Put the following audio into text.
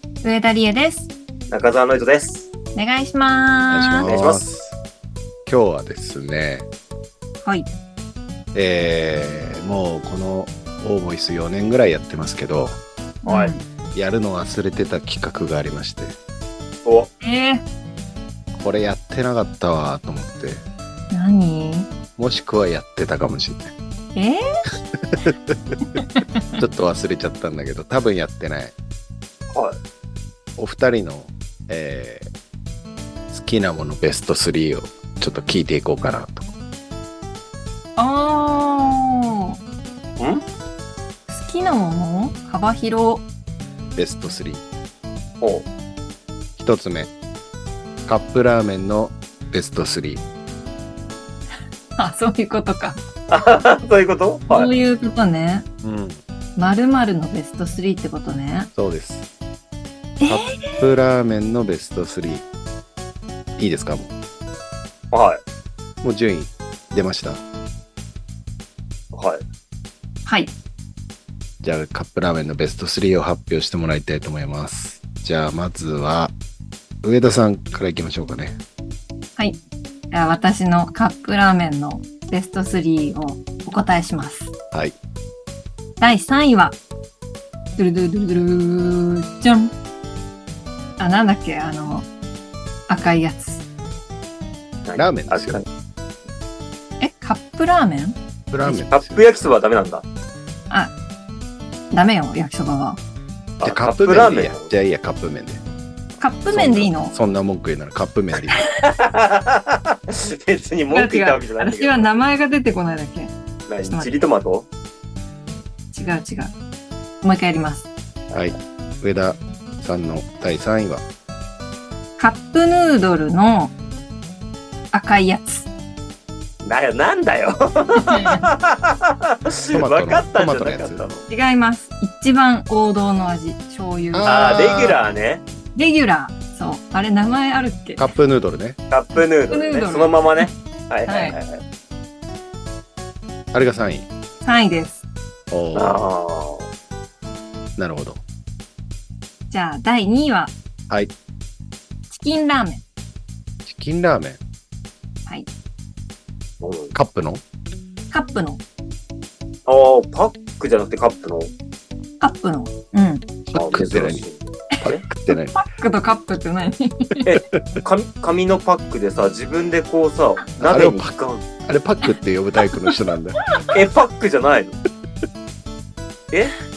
上田理恵です。中澤ノイトです。お願いしおます。願いしお願いしま。ます今日はですね、はい。えーもうこのオーボイス4年ぐらいやってますけど、はいうんやるの忘れてた企画がありまして、お、えー、これやってなかったわと思って、何もしくはやってたかもしれない。えー、ちょっと忘れちゃったんだけど、多分やってない。はい。お二人の、えー好きなものベスト3をちょっと聞いていこうかなと。あーん好きなもの幅広。ベスト3。お、 一つ目、カップラーメンのベスト3。あ、そういうことか。あそういうことはそい。ういうことね。うん、まるまるのベスト3ってことね。そうです。えカップラーメンのベスト3。いいですかもはう。もう順位出ました。い。はい。はい。じゃあカップラーメンのベスト3を発表してもらいたいと思います。じゃあまずは、上田さんからいきましょうかね。じゃあ私のカップラーメンのベスト3をお答えします。はい。第3位は、ドゥルドゥルドゥルドゥルーじゃんあ、なんだっけ、あの、赤いやつ。ラーメンですよあえ、カップラーメンカップラーメンカですップよ。焼きそばはダメなんだ。ダメよ、焼きそばは。あじゃあカップ麺でいいカやッ。プじゃあいいや、カップ麺で。カップ麺でいいのそんな文句言うならカップ麺 でいい。ラーメン 別に文句言ったわけじゃないんだけ私どは。名前が出てこないだけ。違う何チリトマト違う。もう一回やります。はい。上田さんの第3位は、カップヌードルの赤いやつ。なよ、なんだよ。トマトの分かったトんじゃなかったマトの。違います。一番王道の味。醤油。ああーー、レギュラーね。レギュラー。そう。あれ、名前あるっけカップヌードルね。カップヌードカップルヌードね。ルそのままね。はいはいはいはい。あれが3位。 ?3 位です。おーあなるほど。じゃあ、第2位は、はいチキンラーメン。チキンラーメン。ーうんカップのカップの。あー、パックじゃなくてカップの。カップの。うん。パックってあー何珍しいパックって何パックとカップって何紙紙のパックでさ自分でこうさあれ鍋をにパッ使うのあれパックって呼ぶタイプの人 なんだ。えパックじゃな いの